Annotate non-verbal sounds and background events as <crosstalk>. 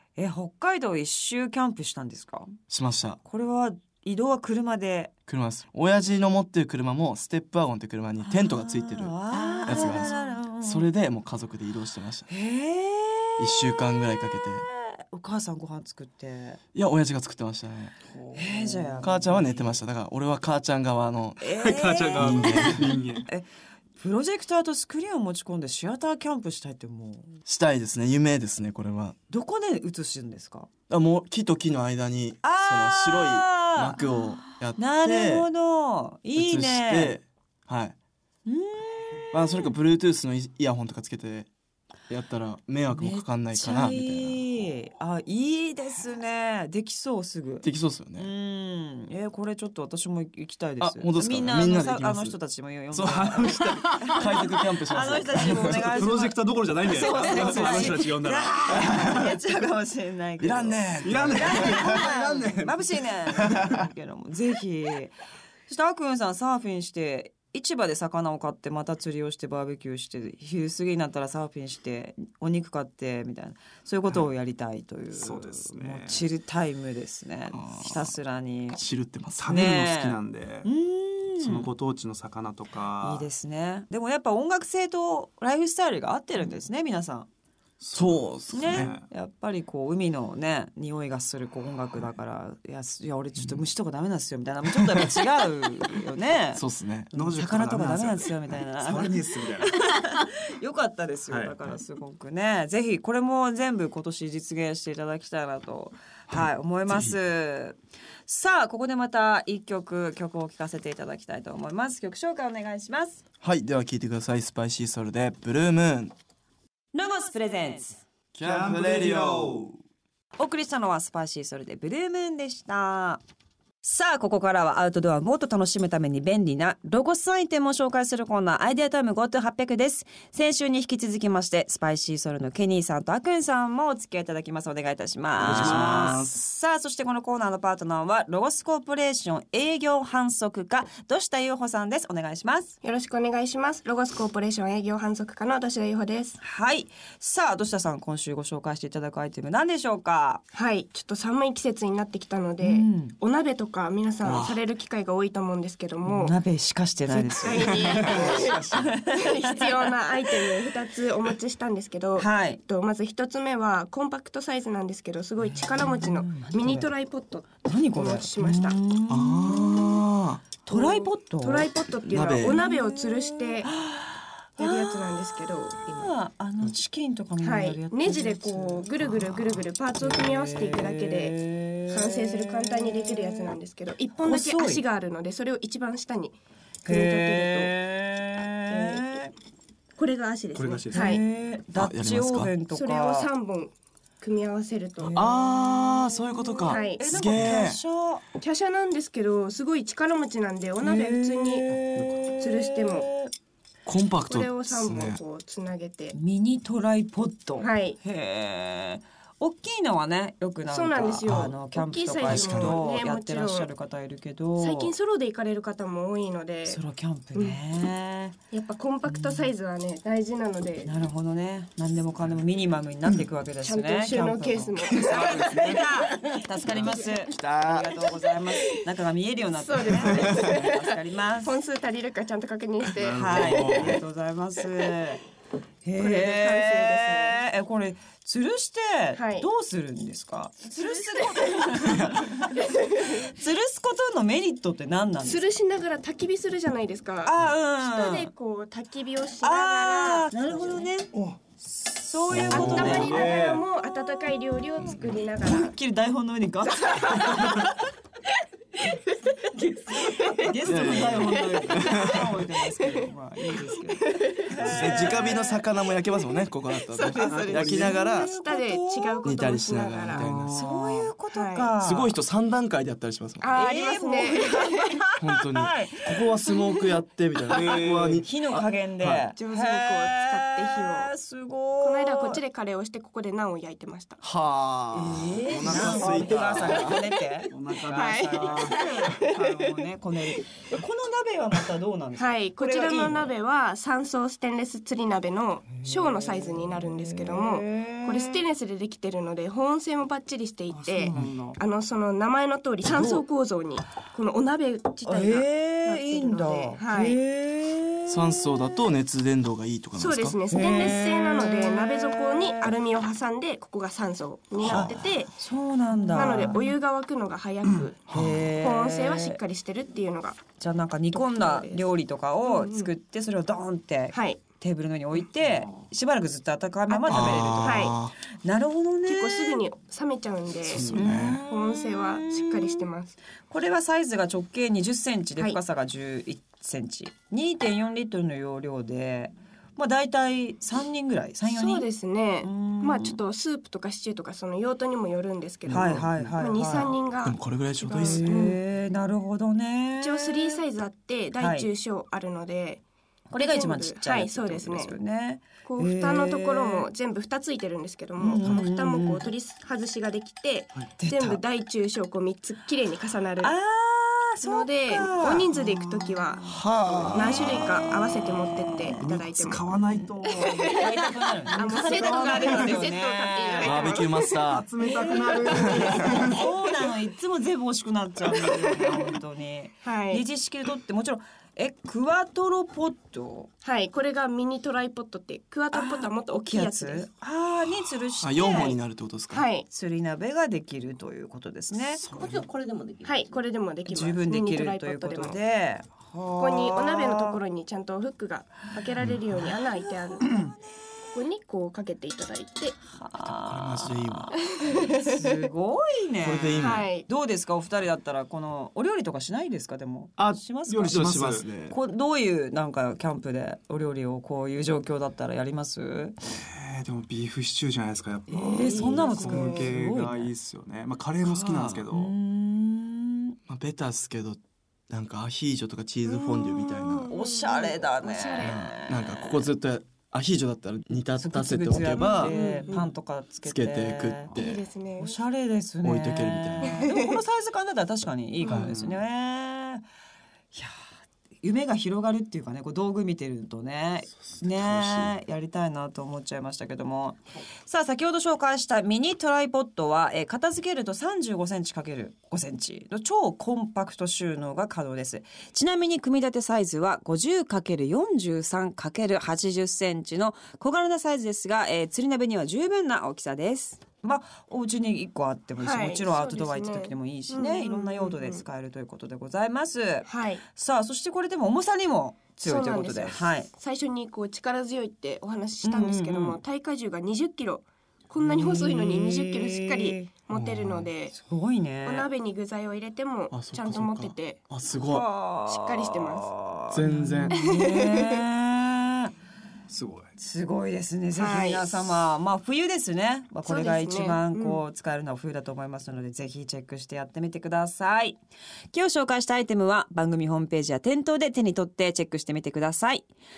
え北海道一周キャンプしたんですかしましたこれは移動は車で車です親父の持ってる車もステップワゴンって車にテントがついてるややつがあるんですよそれでもう家族で移動してましたね1週間ぐらいかけてお母さんご飯作っていや親父が作ってましたねえー、じゃあ母ちゃんは寝てましただから俺は母ちゃん側のえはい母ちゃん <laughs> がー人間プロジェクターとスクリーンを持ち込んでシアターキャンプしたいってもうしたいですね夢ですねこれはどこで映すんですかあもう木と木の間にその白いあ幕をやってなるほどいい映しねてはい、うーんまあ、それか Bluetooth のイイヤホンとかつけてやったら迷惑もかかんないかなみたいないあいいですねできそうすぐできそうですようね。んえーこれちょっと私も行きたいですあ本当ですかみんなあみんのなでさ行きあますの人たちも呼んでそうあの人開拓キャンプしまあす。の人たちもお願いしますプロジェクターどころじゃないんだよ。そうですねあの人たち呼んだら。 <laughs> あーやっちゃうかもしれないけどいらんねん。いらねなんね眩しいねんけ <laughs> どもぜひそしてあくんさんサーフィンして市場で魚を買ってまた釣りをしてバーベキューして昼過ぎになったらサーフィンしてお肉買ってみたいなそういうことをやりたいという、そうですねもうチルタイムですねあーひたすらにえ。知るってまあ食べるの好きなんでう、ーんそのご当地の魚とか。いいですねでもやっぱ音楽性とライフスタイルが合ってるんですね皆さそうですんね。ねやっぱりこう海のね匂いがするこう音楽だからいやすいや俺ちょっと虫とかダメなんですよみたいなちょっとやっぱ違うよねそうですね。野宿魚とかダメなんですよみたいな触れねえっすみたいな。よかったですよ、はいだからすごくねぜひこれも全部今年実現していただきたいなと、はい思いますさあここでまた一曲曲を聴かせていただきたいと思います曲紹介お願いしますはい、では聞いてください。スパイシーソルでブルームーン。ロゴスプレゼンツキャンプレディオ。お送りしたのはスパイシーソルでブルームーンでしたさあここからはアウトドアをもっと楽しむために便利なロゴスアイテムを紹介するコーナーアイデアタイム GoTo800 です先週に引き続きましてスパイシーソルのケニーさんとアクンさんもお付き合いいただきますお願いいたしますお願いしますさあそしてこのコーナーのパートナーはロゴスコーポレーション営業販促課土下優穂さんですお願いしますよろしくお願いします。ロゴスコーポレーション営業販促課の土田由穂です。はいさあ土下さん今週ご紹介していただくアイテム何でしょうかはい、ちょっと寒い季節になってきたので、うんお鍋とか皆さんされる機会が多いと思うんですけども、鍋しかしてないですよ絶対に <laughs> 必要なアイテム2つお持ちしたんですけど、はいとまず1つ目はコンパクトサイズなんですけど、すごい力持ちのミニトライポッド何をこおれ持ちしました。あトライポットトライポッドっていうのは鍋お鍋を吊るしてやるやつなんですけど、今。ああのチキンとかもはやるいや、つネジでこうぐるぐるぐるぐるパーツを組み合わせていくだけでへー完成する簡単にできるやつなんですけど1本だけ細い足があるのでそれを一番下に組み立てるへとこれが足ですねこれが足ですーはへい、ーダッチオーブンとかそれを3本組み合わせるとーあー、そういうことか。はいえなすんげかえ華。奢華奢なんですけどすごい力持ちなんでお鍋普通にへー吊るしてもコンパクこトれをです3本ね。こうつなげてミニトライポットはいへえ大きいのはねよくなんかそうなんですよあのキャンプとかきい大行サイくズもとねやってらっしゃる方いるけど最近ソロで行かれる方も多いのでソロキャンプねやっぱコンパクトサイズはね大事なのでなるほどね何でもかんでもミニマムになっていくわけでちすゃんとね収納ケースもキャンプのあるんですね <laughs> 助かりますありがとうございます中が見えるようになってるね助かります本数足りるかちゃんと確認してはい、ありがとうございます。へえ、完成ですねえ、これ吊るしてはいどうするんですか。吊るすこと吊るすことのメリットって何なんです吊か。るしながら焚き火するじゃないですか。あ下うん。でこう焚き火をしなあがあ、ら。なるほどね。そういうこ温とまりね。ながらも温かい料理を作りながら。思いっきり台本の上にガッて。ゲストの台本の上に。置いてますけど、まあいいですけど。で直火の魚も焼けますもんね。ここだと。す焼きながら下で違うこ煮とたをりししななががら。らあみたいな。そういうことはか。すごい人三段階でやったりしますもん。あー、ありますね。本当に。はこいこはスモークやってみたいな。ここはに火の加減で、あはい上手にこう使って火をへーすごいこの間はこっちでカレーをしてここでナンを焼いてました。はえあ。ーお腹すいお母さんがた。こねてお腹がはいはいもうねこねるこの鍋はまたどうなんですかはい、こちらの鍋は三層ステンレス釣り鍋の小のサイズになるんですけども、これステンレスでできてるので保温性もバッチリしていて、あのその名前の通り三層構造にこのお鍋自体がえなー、っていいるんのだ、ではいへー酸素だと熱伝導がいいとかなんそでうすでか。すねステンレス製なのへでー鍋底にアルミを挟んでここが3層になっててそうなんだなのでお湯が沸くのが早くへー保温性はしっかりしてるっていうのがじゃあなんか煮込んだ料理とかを作ってそれをドーンってはいテーブルの上に置いてしばらくずっと温かいまま食べれるとあなるほどね結構すぐに冷めちゃうんでーそうね。保温性はしっかりしてますこれはサイズが直径20センチではい深さが11センチ、2.4リットルの容量でまあ大体三人ぐらい、三四人。そうですねうんまあちょっとスープとかシチューとかその用途にもよるんですけども、はいはいはい、はい。まあ、23人がでもこれぐらいちょうどいいっすすへねえなるほどね。一応3サイズあっては大い中小あるので、これが一番ちっちゃいはいそうですねってことよね。こへうー蓋のところも全部蓋ついてるんですけども、うんうんうんこの蓋もこう取り外しができて、出た全部大中小こう3つ綺麗に重なるああそうのでか大人数で行くときはは何種類か合わせて持ってっていただいて使もわないと買いたくなるねあもうセットがあるのでセットを買っていただいあてもバーベキューマスタ集めたくなるそうなのいつも全部欲しくなっちゃうんだよね本当に。はい二次式で取ってもちろんえクワトロポットはい、これがミニトライポットってクワトロポットはもっと大きいやつです。ああに吊るしてーあ四本になるってことですか、はい、吊り鍋ができるということですね。こっちはこれでもできる。はい、これでもできます。十分できミニトるライポといッうトことでも。こで。ここにお鍋のところにちゃんとフックが開けられるように穴開いてある。ここにこうかけていただいて、これマジでいいわすごいね。これでいいの、はい、どうですかお二人だったらこのお料理とかしないですかでも。あしますか料理しますしますねこどういうなんかキャンプでお料理をこういう状況だったらやります？えーでもビーフシチューじゃないですかやっぱえーそんなの作るのこ系がいいっねすよねまあカレーも好きなんですけどうーんまあ、ベタっすけどなんかアヒージョとかチーズフォンデュみたいなおしゃれだね。おしゃれなんかここずっとアヒージョだったら煮立たせてつぶおつぶけばやってパンとかつけてつけて食っいいでてすねお。しゃれですね。置いとけるみたいな。でもこのサイズ感だったら確かにいいかもですね。ういやー夢が広がるっていうかね、こう道具見てるとね、ねやりたいなと思っちゃいましたけども、さあ先ほど紹介したミニトライポッドは、えー片付けると35センチ ×5 センチの超コンパクト収納が可能です。ちなみに組み立てサイズは 50×43×80 センチの小柄なサイズですが、えー、釣り鍋には十分な大きさです。まあ、お家に一個あってもいいし、はいもちろんアウトドア行ったそう時ですねでもいいしうんうんうんうね、んいろんな用途で使えるということでございます。はい、さあ、そしてこれでも重さにも強いということで、そうなんですよはい。最初にこう力強いってお話ししたんですけども、うんうんうん体荷重が20キロ。こんなに細いのに20キロしっかり持てるのえー。で、すごいね。お鍋に具材を入れてもあそっかちゃんと持ってて、あすごいしっかりしてます全然ねえすごいすごいですね。ぜひはい皆様、まあ冬ですね。まあこれがそうです一ね番こう使えるのは冬だと思いますので、ぜひチェックしてやってみてください。今日紹介したアイテムは番組ホームページや店頭で手に取ってチェックしてみてください。